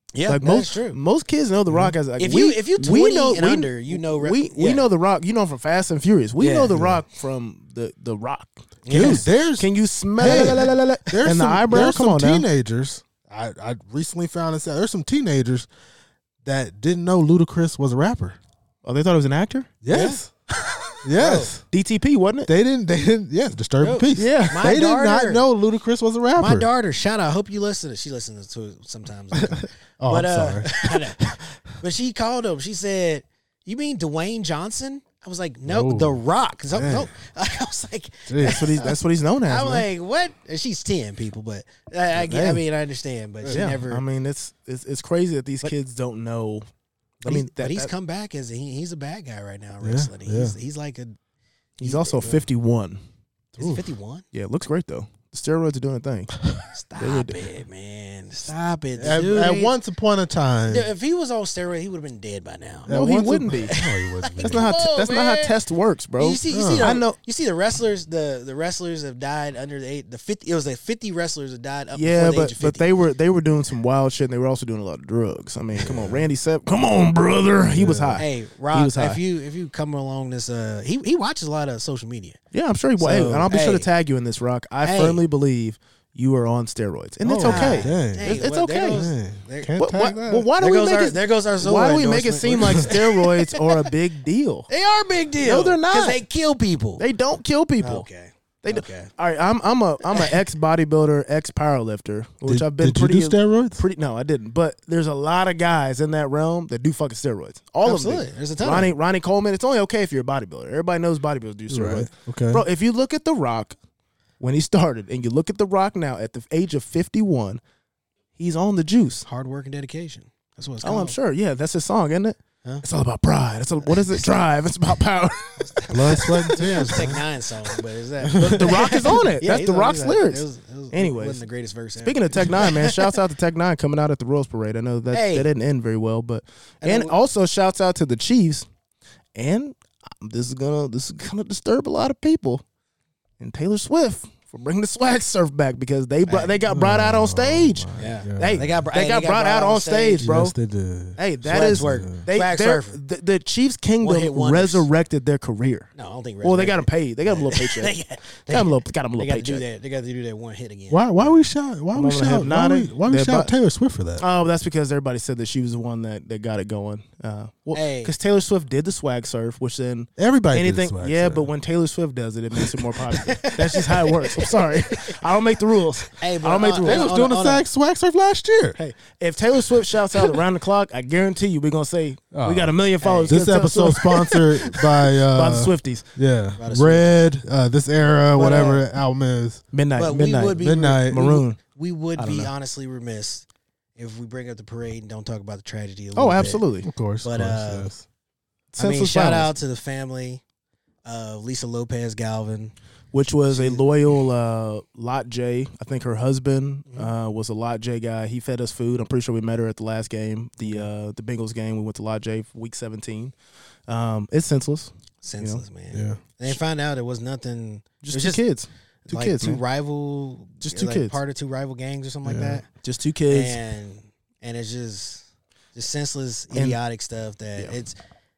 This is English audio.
yeah, like that's most true. Mm-hmm. most kids know The Rock as like If we- you- if you we 20 know and we, under, you know re- we we yeah. know The Rock. You know him from Fast and Furious. We Yeah. know The Yeah. Rock from the the Rock. Yeah. Dude, There's Can you smell Hey, it? there's and the some, eyebrow? there's Come some on now. teenagers. I, I recently found this out. There's some teenagers that didn't know Ludacris was a rapper. Oh, they thought it was an actor. Yes. yes. DTP wasn't it? They didn't they didn't yes, disturbing Bro, peace. yeah. My they did daughter- not know Ludacris was a rapper. My daughter, shout out. I hope you listen. She listens to it sometimes. oh, but, I'm uh, sorry. I know. but she called him. She said, "You mean Dwayne Johnson?" I was like, "No, Ooh. The Rock." So- Man. no. I was like, That's what he's that's what he's known as. "I'm man. like, what?" And she's ten people, but I, I, get- I Hey. mean, I understand, but she yeah, never. I mean, it's it's, it's crazy that these kids don't know. I but mean, he's- but that- he's that- come back as he, he's a bad guy right now in wrestling. he's, he's like a he's also fifty one. he's 51. Yeah, it looks great though. The steroids are doing a thing. Stop it, man! Stop it, at, dude. at He- once upon a time. dude, if he was on steroids, he would have been dead by now. at No, he once a- wouldn't be. No, he wouldn't be. That's not how Whoa, te- that's not how man. test works, bro. You see, you see the, I know. You see the wrestlers. The the wrestlers have died under the eight. The fifty. It was like fifty wrestlers have died up. Yeah, before the age but of but 50. they were they were doing some wild shit, and they were also doing a lot of drugs. I mean, come on, Randy Sepp, come on, brother, he was high. Hey, Rob, was high. if you if you come along this, uh, he he watches a lot of social media. Yeah, I'm sure he was, Hey, So, and I'll be sure to hey. tag you in this, Rock. I Hey. firmly believe you are on steroids, and it's Oh, okay. God. Dang. Dang, It's- it's well, there okay. goes- Man, there- can't But tag why, that. well, why do there we goes make our- it? there goes our why Zola do we make it endorsement. seem like steroids are a big deal? They are a big deal. No, they're not. Because they kill people. Oh, They don't kill people. okay. They do. Okay. All right, I'm I'm a I'm an ex bodybuilder, ex powerlifter, which Did- I've been did pretty you do steroids? pretty no, I didn't. But there's a lot of guys in that realm that do fucking steroids. All of Absolutely. them. do. There's a ton of Ronnie Ronnie Coleman. It's only okay if you're a bodybuilder. Everybody knows bodybuilders do steroids. Right, okay. Bro, if you look at The Rock when he started, and you look at The Rock now at the age of 51, he's on the juice. Hard work and dedication. That's what it's called. Oh, I'm sure. Yeah, that's his song, isn't it? Huh? It's all about pride. It's all, what is it? Drive. It's about power. Blood, sweat, and tears. It's man. like nine song, but is that The Rock is on it. Yeah, that's he's The on- he's Rock's on- lyrics. It was, it was, Anyways. wasn't the greatest verse. ever. Speaking of Tech Nine, man, shouts out to Tech Nine coming out at the Royals Parade. I know that Hey. that didn't end very well, but And and it- also shouts out to the Chiefs. And um, this is gonna this is gonna disturb a lot of people. And Taylor Swift for bringing the swag surf back because they brought, they got brought out on stage. yeah, Hey, They got br- they hey, got brought out on stage, bro. Yes, they did. Hey, that Swag is work. they Swag they're- surfer. the, the Chiefs One-hit kingdom wonders. resurrected their career. no, I don't think. Well, they Resurrected- got them paid. They got them a little paycheck. They got- got them a little got them a They little got to do paycheck. that. They got to do that one hit again. Why why we shout why I'm we over here shout why we, nodding. why we They're shout bu- Taylor Swift for that? Oh, that's because everybody said that she was the one that, that got it going. Uh, well, Hey. because Taylor Swift did the swag surf, which then Everybody did anything, swag yeah. surf. But when Taylor Swift does it, it makes it more popular. that's just how it works. I'm sorry, I don't make the rules. Hey, but I don't make the on- rules. They was on doing a- the on a- swag, swag surf last year. Hey, if Taylor Swift shouts out around the clock, I guarantee you we're gonna say we got a million followers. Oh. This Taylor episode Swift- sponsored by uh, by the Swifties. Yeah, the Swifties. Red. Uh, this era, uh, whatever album is. Midnight, But midnight, we would be Midnight. maroon. We would be honestly remiss if we bring up the parade and don't talk about the tragedy. A little Oh, bit. absolutely. Of course, But, of course, uh, yes. I mean, Senseless shout violence. out to the family of Lisa Lopez Galvin. which was a loyal uh, Lot J. I think her husband uh, was a Lot J guy. He fed us food. I'm pretty sure we met her at the last game, the uh, the Bengals game. We went to Lot J for week 17. Um, it's senseless. Senseless man. yeah. And they found out it was nothing. Just it was two kids, two like kids, two man. rival, Just two like kids. part of two rival gangs or something like just two that. kids. And and it's just just senseless, And- idiotic stuff that Yeah. it's.